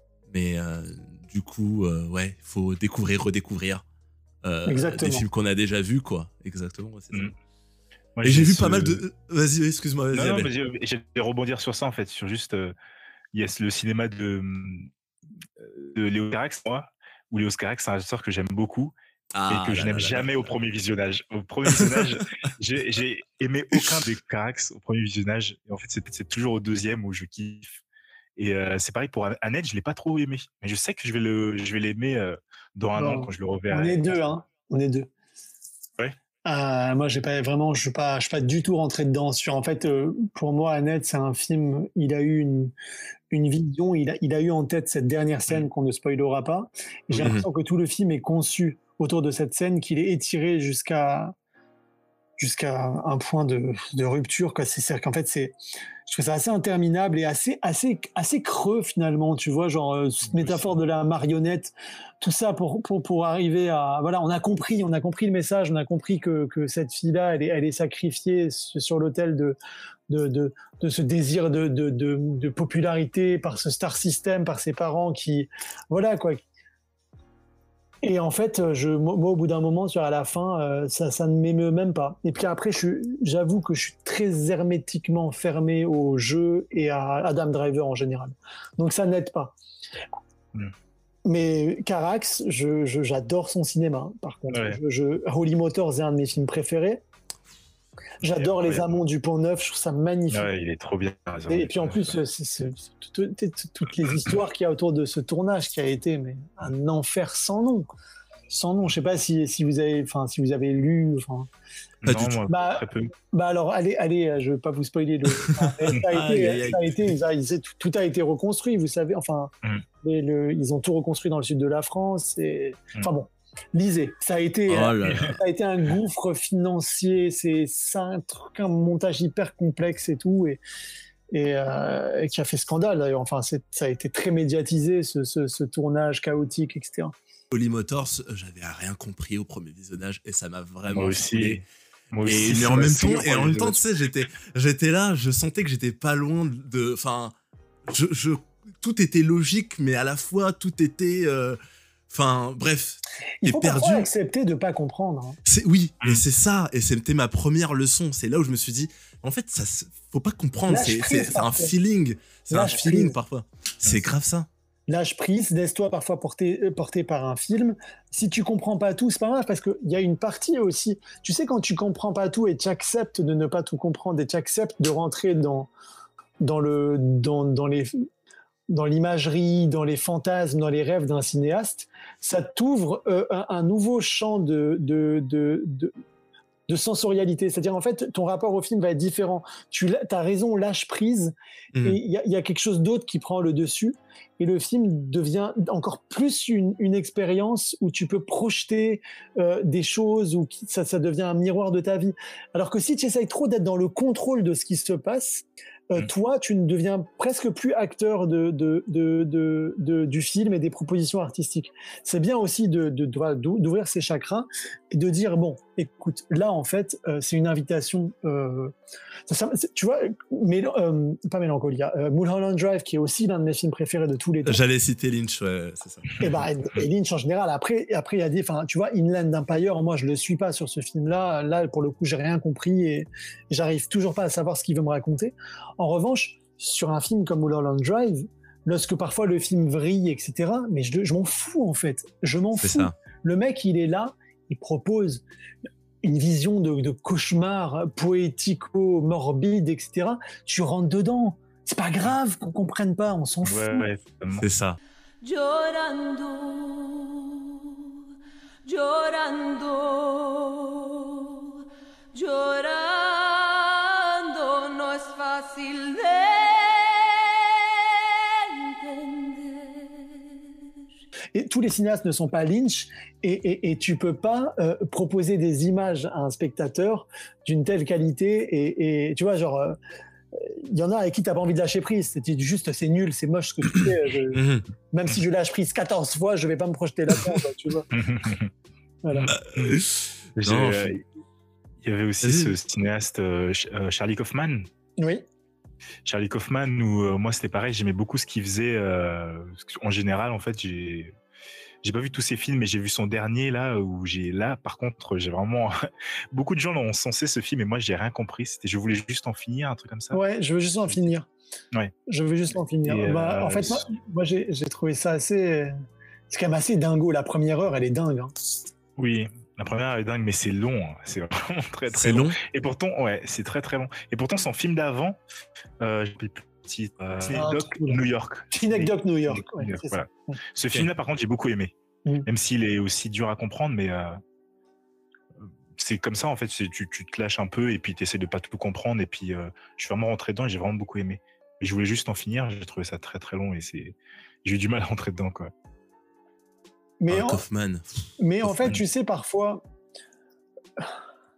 Mais euh, du coup, euh, ouais, faut découvrir, redécouvrir euh, Exactement. des films qu'on a déjà vus, quoi. Exactement. ouais, c'est ça. Mm. Moi, Et j'ai vu ce- pas mal de. Vas-y, vas-y, excuse-moi, vas-y. Non, non, j'ai- j'allais rebondir sur ça en fait, sur juste euh, yes, le cinéma de, de Léo Carax, moi, où Léo Carax, c'est un acteur que j'aime beaucoup Ah, et que je n'aime jamais là. au premier visionnage. Au premier visionnage, j'ai j'ai aimé aucun des Carax au premier visionnage. Et en fait, c'est c'est toujours au deuxième où je kiffe. Et euh, c'est pareil pour Annette, je l'ai pas trop aimé, mais je sais que je vais le, je vais l'aimer euh, dans un an quand je le On reverrai. est deux, hein. On est deux. Ouais. Euh, moi, j'ai pas vraiment, je suis pas, je suis pas du tout rentré dedans. Sur, en fait, euh, pour moi, Annette, c'est un film. Il a eu une, une vision. Il a, il a eu en tête cette dernière scène qu'on ne spoilera pas. J'ai Mhm. l'impression que tout le film est conçu autour de cette scène, qu'il est étiré jusqu'à jusqu'à un point de, de rupture. quoi. C'est- C'est-à-dire qu'en fait, c'est, je trouve ça assez interminable et assez, assez, assez creux finalement. Tu vois, genre euh, cette métaphore de la marionnette, tout ça pour, pour, pour arriver à, voilà, on a compris, on a compris le message, on a compris que, que cette fille-là, elle est, elle est sacrifiée sur l'autel de, de, de, de ce désir de, de, de, de popularité par ce star system, par ses parents qui, voilà quoi. Et en fait, je, moi, au bout d'un moment, sur à la fin, euh, ça, ça ne m'émeut même pas. Et puis après, j'avoue que je suis très hermétiquement fermé au jeu et à Adam Driver en général. Donc ça n'aide pas. Mais Carax, j'adore son cinéma. Par contre, Ouais. je, je- Holy Motors est un de mes films préférés. J'adore les amants du Pont Neuf, je trouve ça magnifique. Ouais, il est trop bien. Et, et puis en plus, euh, c'est- toutes les histoires qu'il y a autour de ce tournage qui a été mais, un enfer sans nom. Sans nom. Je sais pas si, si vous avez, enfin, si vous avez lu. Enfin, Pas non, du tout. moi, Bah, très peu. bah alors, allez, allez, euh, je vais pas vous spoiler. Le... ça a été, Aïe, aïe, aïe. ça a été- ça a- c'est- tout, tout a été reconstruit, vous savez. Enfin, Mm. et le- ils ont tout reconstruit dans le sud de la France. Et... Mm. Enfin bon, lisez. Ça a été. Oh euh, là là. ça a été un gouffre financier, c'est un truc, un montage hyper complexe et tout, et, et, euh, et qui a fait scandale d'ailleurs. Enfin, ça a été très médiatisé, ce, ce- ce tournage chaotique, etc. Holy Motors, j'avais rien compris au premier visionnage et ça m'a vraiment Moi aussi. Moi Et, aussi, mais ça en même temps, et en même temps, tu sais, j'étais, j'étais là, je sentais que j'étais pas loin de, enfin, je, je, tout était logique, mais à la fois tout était, euh, enfin, bref, Il faut perdu. parfois accepter de pas comprendre. hein. c'est oui, Mm. et c'est ça, et c'était ma première leçon. C'est là où je me suis dit, en fait, ça, faut pas comprendre, c'est, prise, c'est, c'est un feeling, c'est un feeling prise. parfois. C'est grave ça. Lâche prise, laisse-toi parfois porter, euh, porter par un film. Si tu comprends pas tout, c'est pas grave parce qu'il y a une partie aussi. Tu sais, quand tu comprends pas tout et tu acceptes de ne pas tout comprendre et tu acceptes de rentrer dans, dans, le, dans, dans les dans l'imagerie, dans les fantasmes, dans les rêves d'un cinéaste, ça t'ouvre euh, un, un nouveau champ de, de, de, de, de sensorialité. C'est-à-dire, en fait, ton rapport au film va être différent. Tu as raison, lâche prise, Mhm. et il y, a- il y a quelque chose d'autre qui prend le dessus, et le film devient encore plus une, une expérience où tu peux projeter euh, des choses, où ça, ça devient un miroir de ta vie. Alors que si tu essayes trop d'être dans le contrôle de ce qui se passe, euh, Mm. toi, tu ne deviens presque plus acteur de, de, de, de- du film et des propositions artistiques. C'est bien aussi d'ouvrir ses chakras et de dire bon, écoute, là en fait, euh, c'est une invitation. euh, ça- tu vois, mél- euh, pas Mélancolia, Mulholland Drive, qui est aussi l'un de mes films préférés de tous les temps. J'allais citer Lynch, ouais, c'est ça. Et bah, et Lynch en général. Après, après il y a des, tu vois, Inland Empire, moi, je le suis pas sur ce film-là. Là, pour le coup, j'ai rien compris et j'arrive toujours pas à savoir ce qu'il veut me raconter. En revanche, sur un film comme Mulholland Drive, lorsque parfois le film vrille, etc., mais je, je m'en fous en fait. Je m'en fous. ça. Le mec, il est là, il propose une vision de, de cauchemar poético-morbide, etc. Tu rentres dedans. C'est pas grave qu'on comprenne pas, on s'en fout. Ouais, totalement. C'est ça. llorando, llorando, llorando, Et tous les cinéastes ne sont pas Lynch, et, et, et tu peux pas euh, proposer des images à un spectateur d'une telle qualité. Et, et tu vois, genre, euh, il y en a avec qui t'as pas envie de lâcher prise. C'est juste, c'est nul, c'est moche ce que tu fais. Je- même si je lâche prise 14 fois, je vais pas me projeter là-dedans, tu vois. Voilà. Non, euh, Il y avait aussi ce cinéaste euh, Ch- Charlie Kaufman Oui. Charlie Kaufman, où euh, moi c'était pareil, j'aimais beaucoup ce qu'il faisait. euh, en général, en fait, j'ai j'ai pas vu tous ses films, mais j'ai vu son dernier là où j'ai là. Par contre, j'ai vraiment beaucoup de gens ont censé ce film et moi j'ai rien compris. C'était je voulais juste en finir, un truc comme ça. Ouais, je veux juste en finir. Ouais. Je veux juste en finir. Et, Bah, euh, en fait, moi, moi, j'ai j'ai trouvé ça assez. C'est quand même assez dingo. La première heure, elle est dingue. hein. Oui, la première est dingue, mais c'est long. hein. C'est vraiment très très C'est long. long? Et pourtant, ouais, c'est très très long. Et pourtant, son film d'avant, euh, plus le titre, euh, Doc là. New York. Synecdoche New York. New voilà. Ce film-là, par contre, j'ai beaucoup aimé. Mm. Même s'il est aussi dur à comprendre, mais euh, c'est comme ça, en fait. Tu, tu te lâches un peu et puis tu essaies de pas tout comprendre. Et puis, euh, je suis vraiment rentré dedans et j'ai vraiment beaucoup aimé. Mais je voulais juste en finir. J'ai trouvé ça très très long et c'est j'ai eu du mal à rentrer dedans, quoi. Mais, Ah, en, Kaufman. mais en fait, tu sais, parfois.